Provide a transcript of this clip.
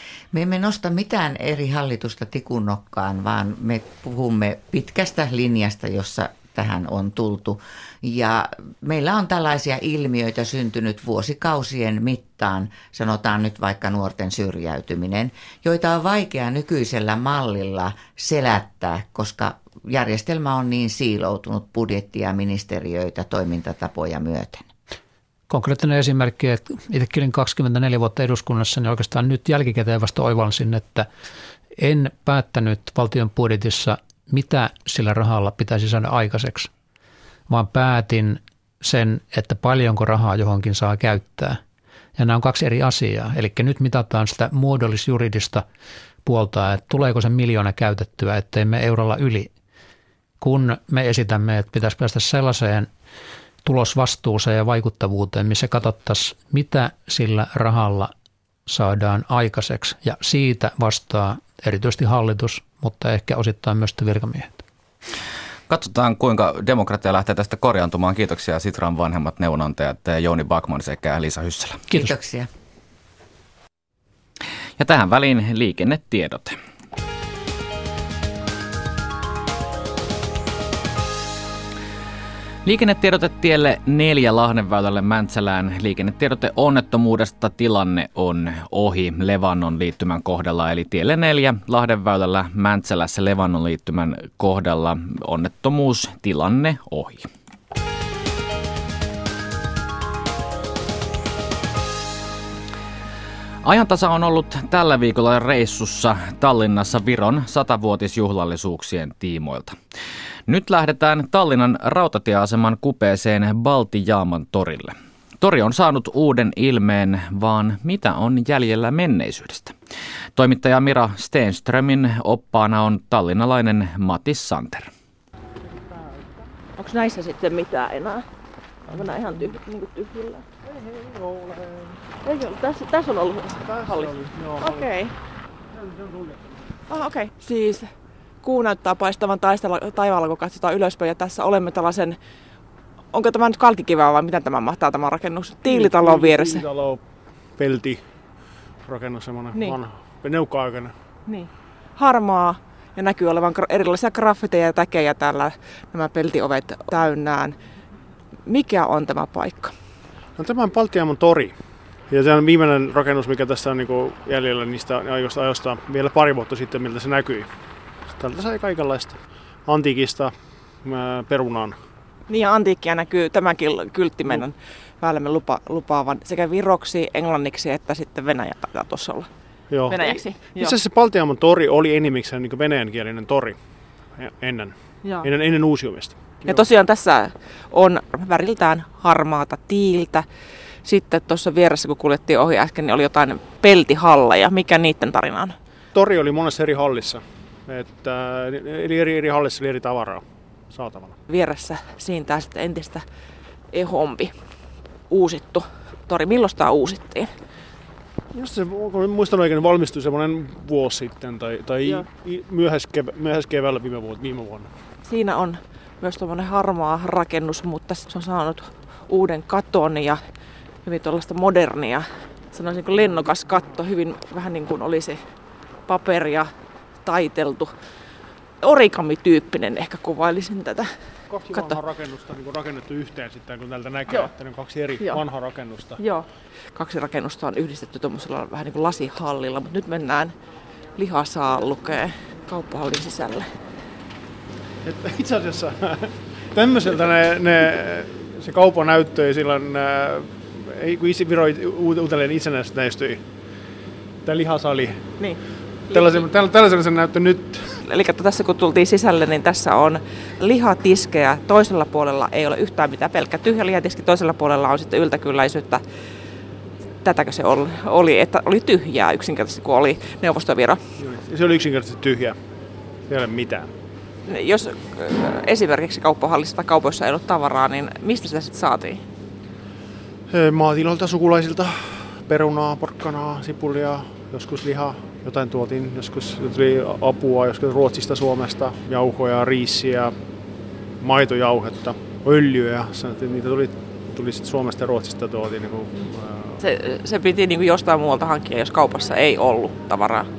Me emme nosta mitään eri hallitusta tikunnokkaan, vaan me puhumme pitkästä linjasta, jossa tähän on tultu. Ja meillä on tällaisia ilmiöitä syntynyt vuosikausien mittaan, sanotaan nyt vaikka nuorten syrjäytyminen, joita on vaikea nykyisellä mallilla selättää, koska järjestelmä on niin siiloutunut budjettia, ministeriöitä, toimintatapoja myöten. Konkreettinen esimerkki, että itsekin olin 24 vuotta eduskunnassa, niin oikeastaan nyt jälkikäteen vasta oivalsin, että en päättänyt valtion budjetissa, mitä sillä rahalla pitäisi saada aikaiseksi, vaan päätin sen, että paljonko rahaa johonkin saa käyttää. Ja nämä on kaksi eri asiaa. Eli nyt mitataan sitä muodollis-juridista puolta, että tuleeko se miljoona käytettyä, ettei me eurolla yli kun me esitämme, että pitäisi päästä sellaiseen tulosvastuuseen ja vaikuttavuuteen, missä katsottaisiin, mitä sillä rahalla saadaan aikaiseksi. Ja siitä vastaa erityisesti hallitus, mutta ehkä osittain myös virkamiehet. Katsotaan, kuinka demokratia lähtee tästä korjaantumaan. Kiitoksia Sitran vanhemmat neuvonantajat Jouni Bakman sekä Liisa Hyssälä. Kiitos. Kiitoksia. Ja tähän väliin liikennetiedot. Liikennetiedote tielle neljä Lahdenväylälle Mäntsälään. Liikennetiedote onnettomuudesta tilanne on ohi Levannon liittymän kohdalla. Eli tielle neljä Lahdenväylällä Mäntsälässä Levannon liittymän kohdalla onnettomuus tilanne ohi. Ajantasa on ollut tällä viikolla reissussa Tallinnassa Viron satavuotisjuhlallisuuksien tiimoilta. Nyt lähdetään Tallinnan rautatieaseman kupeeseen Baltijaaman torille. Tori on saanut uuden ilmeen, vaan mitä on jäljellä menneisyydestä? Toimittaja Mira Stenströmin oppaana on tallinnalainen Matti Santer. Onko näissä sitten mitään enää? Onko nämä ihan tyh- niin tyhjillä? Ei, ei ole. Ei ole. Tässä, tässä on ollut halli. Okei. Okay. Ah, okei. Okay. Siis kuu näyttää paistavan taistella, taivaalla, kun katsotaan ylöspäin. Ja tässä olemme tällaisen, onko tämä nyt kalkikivää vai mitä tämä mahtaa tämä rakennus? Tiilitalo on vieressä. Tiilitalo, pelti, rakennus semmoinen niin. vanha, neukka-aikainen. Niin. Harmaa ja näkyy olevan erilaisia graffiteja ja täkejä täällä nämä peltiovet täynnään. Mikä on tämä paikka? No, tämä on Paltiamon tori. Ja se on viimeinen rakennus, mikä tässä on niin jäljellä niistä ajoista, ajoista vielä pari vuotta sitten, miltä se näkyi. Tältä sai kaikenlaista antiikista perunaan. Niin ja antiikkia näkyy tämäkin kyltti meidän no. päällämme lupa, lupaavan sekä viroksi, englanniksi että sitten venäjä taitaa tuossa olla. Joo. Venäjäksi. Itse asiassa Paltiamon tori oli enimmikseen niin venäjänkielinen tori ennen, Joo. ennen, ennen uusiumista. Ja Joo. tosiaan tässä on väriltään harmaata tiiltä. Sitten tuossa vieressä, kun kuljettiin ohi äsken, niin oli jotain peltihalleja. Mikä niiden tarina on? Tori oli monessa eri hallissa. Että eri, eri, eri hallissa oli eri tavaraa saatavana. Vieressä siintää sitten entistä ehompi uusittu tori. Milloin tämä uusittiin? Jos se, kun muistan oikein, niin valmistui semmoinen vuosi sitten tai, tai myöhäiskeväällä viime, vuonna, viime vuonna. Siinä on myös tuommoinen harmaa rakennus, mutta se on saanut uuden katon ja hyvin tuollaista modernia, sanoisin kuin lennokas katto, hyvin vähän niin kuin olisi paperia taiteltu. Origami-tyyppinen ehkä kuvailisin tätä. Kaksi Katso. vanhaa rakennusta niin rakennettu yhteen sitten, kun täältä näkee, Joo. että ne on kaksi eri Joo. vanhaa rakennusta. Joo. Kaksi rakennusta on yhdistetty tuommoisella vähän niin kuin lasihallilla, mutta nyt mennään lukee kauppahallin sisälle. Että itse asiassa tämmöiseltä ne, ne, se kaupan näyttöi silloin, äh, kun Viro uudelleen itsenäistyi, tämä lihasali. Niin. Tällaisen, tällaisen se näyttö nyt. Eli tässä kun tultiin sisälle, niin tässä on lihatiskejä. Toisella puolella ei ole yhtään mitään, pelkkä tyhjä lihatiski. Toisella puolella on sitten yltäkylläisyyttä. Tätäkö se oli, että oli tyhjää yksinkertaisesti, kun oli neuvostoviro? Se oli yksinkertaisesti tyhjää. Ei ole mitään. Jos esimerkiksi kauppahallissa tai kaupoissa ei ollut tavaraa, niin mistä sitä sitten saatiin? Maatiloilta, sukulaisilta, perunaa, porkkanaa, sipulia, joskus lihaa, jotain tuotiin, joskus tuli apua, joskus Ruotsista, Suomesta, jauhoja, riisiä, maitojauhetta, öljyä, niitä tuli, tuli sitten Suomesta ja Ruotsista tuotiin. Niin kuin, se, se piti niin kuin jostain muualta hankkia, jos kaupassa ei ollut tavaraa.